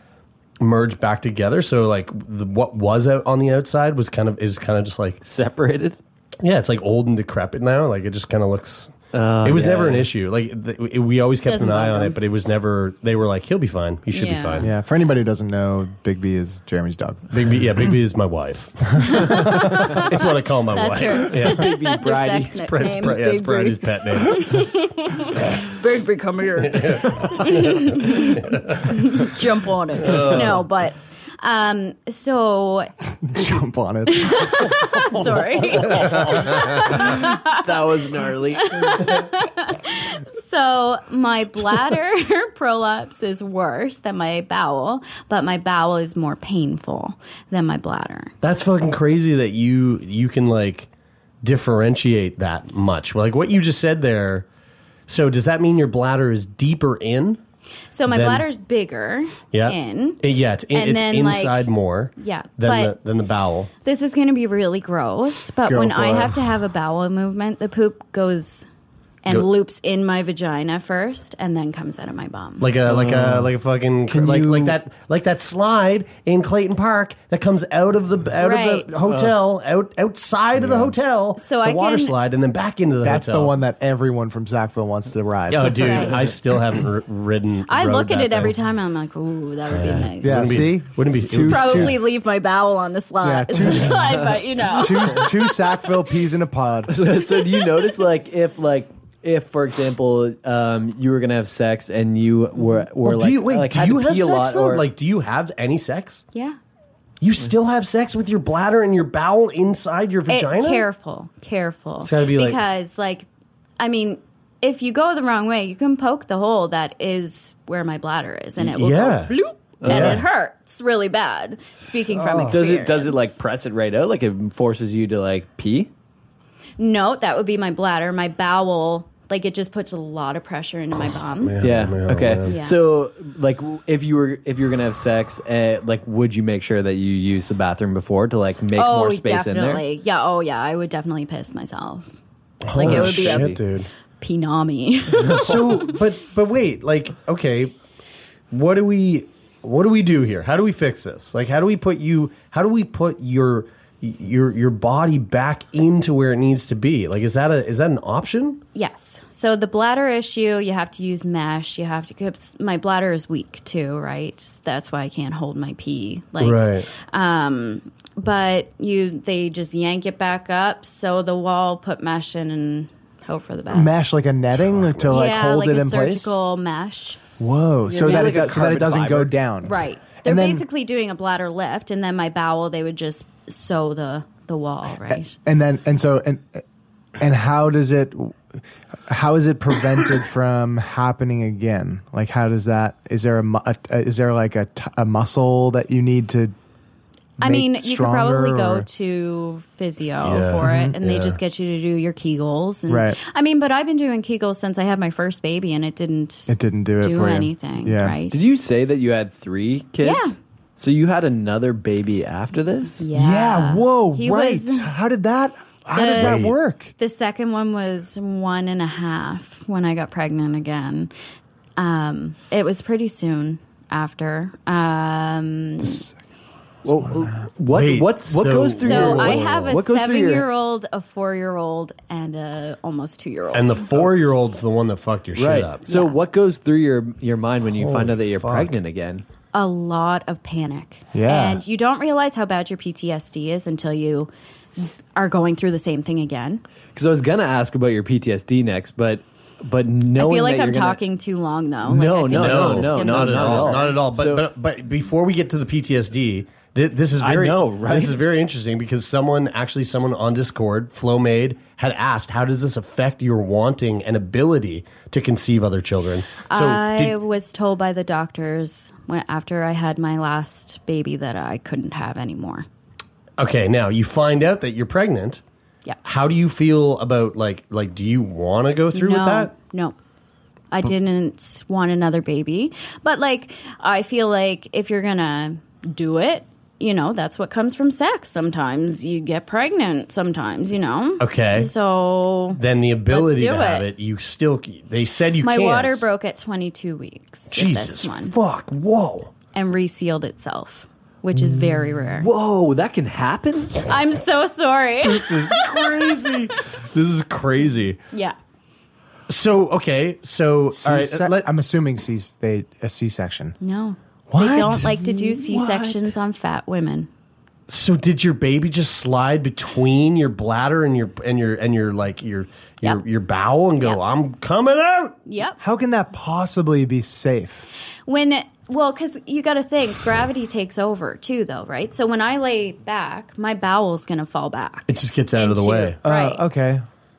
merged back together. So like the, what was out on the outside was kind of is kind of just like separated. Yeah, it's like old and decrepit now. Like it just kind of looks. Oh, it was yeah. never an issue. Like th- we always kept Doesn't an eye bother on it, him. but it was never. They were like, "He'll be fine. He should be fine." Yeah, for anybody who doesn't know, Big B is Jeremy's dog. Big B, yeah, Big B is my wife. it's what I call my That's wife. her- Yeah. Big B That's her Bridie. sex It's Bri- it's nickname, Bri- yeah, it's Big Bri. Bridie's pet name. Big, big, come here. Jump on it. No, but um, so Jump on it. sorry. that was gnarly. So my bladder prolapse is worse than my bowel, but my bowel is more painful than my bladder. That's fucking crazy that you you can like differentiate that much. Like what you just said there. So does that mean your bladder is deeper in? So my Then- bladder's bigger Yeah. in. Uh, Yeah, it's in, And it's then, like- inside more Yeah. than but the, than the bowel. this is going to be really gross, but Go when for I it. have to have a bowel movement, the poop goes and Go- loops in my vagina first and then comes out of my bum. Like a like Oh. a like a fucking like like that like that slide in Clayton Park that comes out of the out Right. of the hotel out outside of the hotel So the I water can- slide and then back into the That's hotel. the one that everyone from Sackville wants to ride. Oh, dude, I still haven't r- ridden. I rode look at that it every thing. time and I'm like, ooh, that would Yeah. be nice. Yeah, Wouldn't be- see, wouldn't be- two, Probably leave my bowel on the Yeah, slide, two- slide but you know. two, two Sackville peas in a pod. so, so do you notice like if like if for example um, you were gonna have sex and you were were Well, like do you wait? like, do had you to have pee a sex lot though? or- like, do you have any sex? Yeah. You still have sex with your bladder and your bowel inside your It- vagina? Eh, careful, careful. It's gotta be like- because, like, I mean, if you go the wrong way, you can poke the hole that is where my bladder is, and it will Yeah. go bloop, and Yeah. it hurts really bad. Speaking from Oh. experience, does it does it like press it right out like it forces you to like pee? No, that would be my bladder, my bowel. Like it just puts a lot of pressure into my Oh, bum. Yeah. okay. Yeah. So, like, w- if you were if you were gonna have sex, eh, uh, like, would you make sure that you use the bathroom before to like make oh, more space definitely. Yeah. Oh, yeah. I would definitely piss myself. Holy like it would be shit, a dude. penami. so, but but wait, like, okay, what do we what do we do here? How do we fix this? Like, how do we put you? How do we put your your your body back into where it needs to be? Like, is that a is that an option? Yes. So the bladder issue, you have to use mesh. You have to. 'cause My bladder is weak too, right? That's why I can't hold my pee. Like, Right. Um, but you, they just yank it back up. So the wall put mesh in and hope for the best. Mesh like a netting to like yeah, hold like it a in place. surgical mesh. Whoa! Yeah, so maybe that like it a does, so that it carbon doesn't go fiber. down. Right. They're And then- basically doing a bladder lift, and then my bowel, they would just sew the the wall, right? And then and so and and how does it how is it prevented from happening again? Like how does that is there a, mu- a is there like a, t- a muscle that you need to I make mean, you could probably stronger, go or- to physio Yeah. for it, Mhm. and they Yeah. just get you to do your Kegels. And, Right. I mean, but I've been doing Kegels since I had my first baby, and it didn't. It didn't do it Do for you. anything, Yeah. right? Did you say that you had three kids? Yeah. So you had another baby after this? Yeah. Yeah, whoa, He right. was- how did that how does that The- work? The second one was one and a half when I got pregnant again, Um, it was pretty soon after. Um, Well, what Wait, what what so- goes through so your I have a what goes through your- seven-year-old, a four-year-old, and a almost two-year-old. And the four year old's the one that fucked your Right. shit up. So what goes through your your mind when you find Holy out that you're fuck. pregnant again? a lot of panic. Yeah. And you don't realize how bad your PTSD is until you are going through the same thing again. Because I was gonna ask about your PTSD next, but but knowing I feel like that I'm you're gonna- talking too long though. No, like, I no, think no, this is no, gonna not be- at all. Not at all. But, So- but but before we get to the PTSD, th- this is I very know, right? this is very interesting because someone actually someone on Discord, Flowmade, had asked, "How does this affect your wanting and ability to conceive other children?" So I did, was told by the doctors when after I had my last baby that I couldn't have anymore. okay, now you find out that you're pregnant. Yeah. How do you feel about like like do you want to go through no, with that? No. I didn't want another baby. But like I feel like if you're going to do it, you know, that's what comes from sex. Sometimes you get pregnant, sometimes, you know. Okay. So Then the Let's ability to do have it. it, you still they said you my can't. water broke at 22 weeks. with Jesus this one, fuck! Whoa. and resealed itself, which is Mm. very rare. Whoa, that can happen. I'm so sorry. This is crazy. This is crazy. yeah. So okay, so all right, C-sec- I'm assuming C they a C-section. No. What? They don't like to do C-sections on fat women. So did your baby just slide between your bladder and your and your and your like your your, Yep. your bowel and go, I'm coming out? Yep. How can that possibly be safe? when it, well because you got to think gravity takes over too though right so when i lay back my bowel's gonna fall back It just gets out of the Into- way. right. Uh, okay.